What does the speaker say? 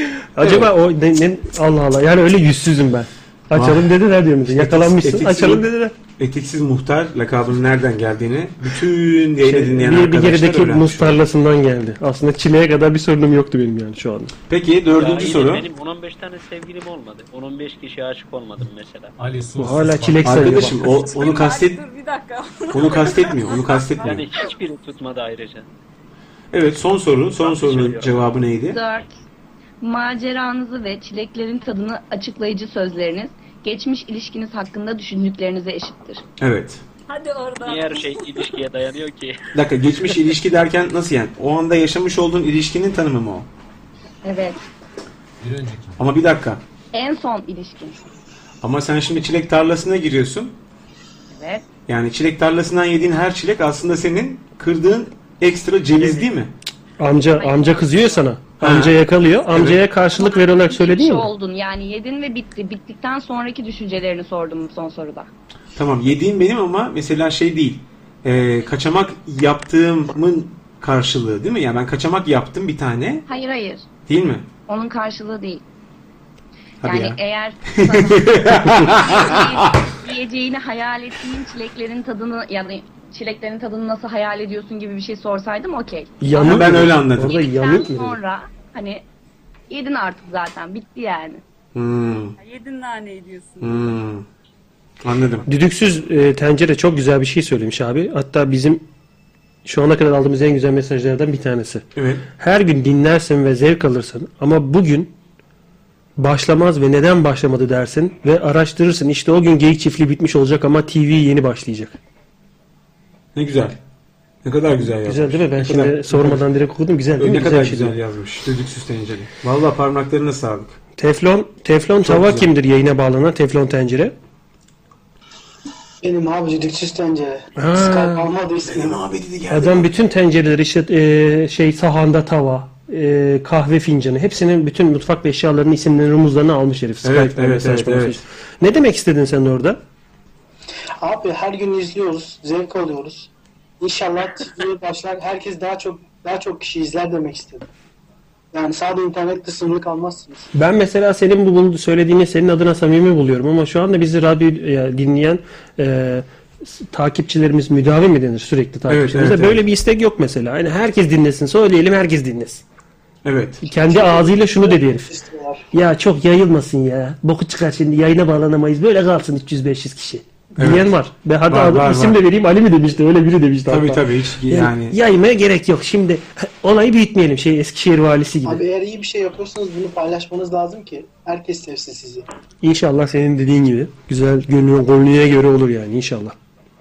Acaba o ne, ne- Allah Allah yani öyle yüzsüzüm ben. Açalım Ah. dediler diyor musun? Yakalanmışsın. Etiksiz- Açalım dediler. Etiksiz muhtar lakabının nereden geldiğini bütün yayını dinleyen Şey, Bir, bir arkadaşlar gerideki öğrenmiş. muz tarlasından geldi. Aslında çileye kadar bir sorunum yoktu benim yani şu anda. Peki Ya dördüncü iyi de soru. Benim 10-15 tane sevgilim olmadı. 10-15 kişiye aşık olmadım mesela. Ali Bu hala çilek sayıyor. Arkadaşım o, onu kastet Bir dakika. onu kastetmiyor. Onu kastetmiyor. Yani hiçbiri tutmadı ayrıca. Evet son soru. Son sorunun cevabı neydi? 4. Maceranızı ve çileklerin tadını açıklayıcı sözleriniz geçmiş ilişkiniz hakkında düşündüklerinize eşittir. Evet. Hadi oradan. Niye her şey ilişkiye dayanıyor ki? Bir dakika geçmiş ilişki derken nasıl yani? O anda yaşamış olduğun ilişkinin tanımı mı o? Evet. Ama bir dakika. En son ilişkin. Ama sen şimdi çilek tarlasına giriyorsun. Evet. Yani çilek tarlasından yediğin her çilek aslında senin kırdığın ekstra ceviz değil mi? Amca amca kızıyor sana. Amca yakalıyor. Amcaya karşılık vererek söyledin Kişi mi? oldun yani yedin ve bitti. Bittikten sonraki düşüncelerini sordum son soruda. Tamam yediğim benim ama mesela şey değil. Ee, kaçamak yaptığımın karşılığı değil mi? Yani ben kaçamak yaptım bir tane Hayır hayır. değil mi? Onun karşılığı değil. Hadi yani e- ya. eğer yiyeceğini hayal ettiğin çileklerin tadını yani çileklerin tadını nasıl hayal ediyorsun gibi bir şey sorsaydım okey. Yanık ben öyle anladım. Orada Sen yanık mı? dedi? sonra hani yedin artık zaten bitti yani. Hmm, Yedin naneyi diyorsun. hmm. Anladım. Düdüksüz e, tencere çok güzel bir şey söylemiş abi. Hatta bizim şu ana kadar aldığımız en güzel mesajlardan bir tanesi. Evet. Her gün dinlersin ve zevk alırsın ama bugün başlamaz ve neden başlamadı dersin ve araştırırsın. İşte o gün geyik çiftliği bitmiş olacak ama TV yeni başlayacak. Ne güzel. Ne kadar güzel yazmış. Güzel değil mi? Ben Ne şimdi kadar- sormadan direkt okudum. Güzel değil mi? ne kadar bir şey güzel değil mi? yazmış. Düdüksüz tencere. Vallahi parmaklarına sağlık. Teflon, teflon Çok tava güzel. kimdir yayına bağlanan teflon tencere? Benim abi düdüksüz tencere. Skype almadı ismini. Adam bütün tencereleri işte e, şey sahanda tava, e, kahve fincanı hepsinin bütün mutfak ve eşyalarının isimlerini rumuzlarını almış herif. Evet, Skype'dan evet, mesajlaşma evet, mesajı. Ne demek istedin sen orada? Abi her gün izliyoruz, zevk alıyoruz. İnşallah TV'ye başlar herkes daha çok daha çok kişi izler demek istedim. Yani sadece internet kısmını kalmazsınız. Ben mesela senin bu bunu söylediğini senin adına samimi buluyorum ama şu anda bizi radyoya dinleyen e, s- takipçilerimiz müdavim mi denir sürekli takipçilerimize? evet, Böyle bir istek yok mesela. Yani herkes dinlesin. Söyleyelim herkes dinlesin. Evet. Kendi ağzıyla şunu dedi herif. Ya çok yayılmasın ya. Boku çıkar şimdi yayına bağlanamayız. Böyle kalsın 300-500 kişi. Evet. Diyen var. Ve hatta Var, adam- var, isim var. de vereyim Ali mi demişti öyle biri demişti. Tabii, hatta. tabii, hiç yani- Yaymaya gerek yok. Şimdi olayı büyütmeyelim şey Eskişehir valisi gibi. Abi eğer iyi bir şey yapıyorsanız bunu paylaşmanız lazım ki herkes sevsin sizi. İnşallah senin dediğin gibi. Güzel gönlü, gönlüne göre olur yani inşallah.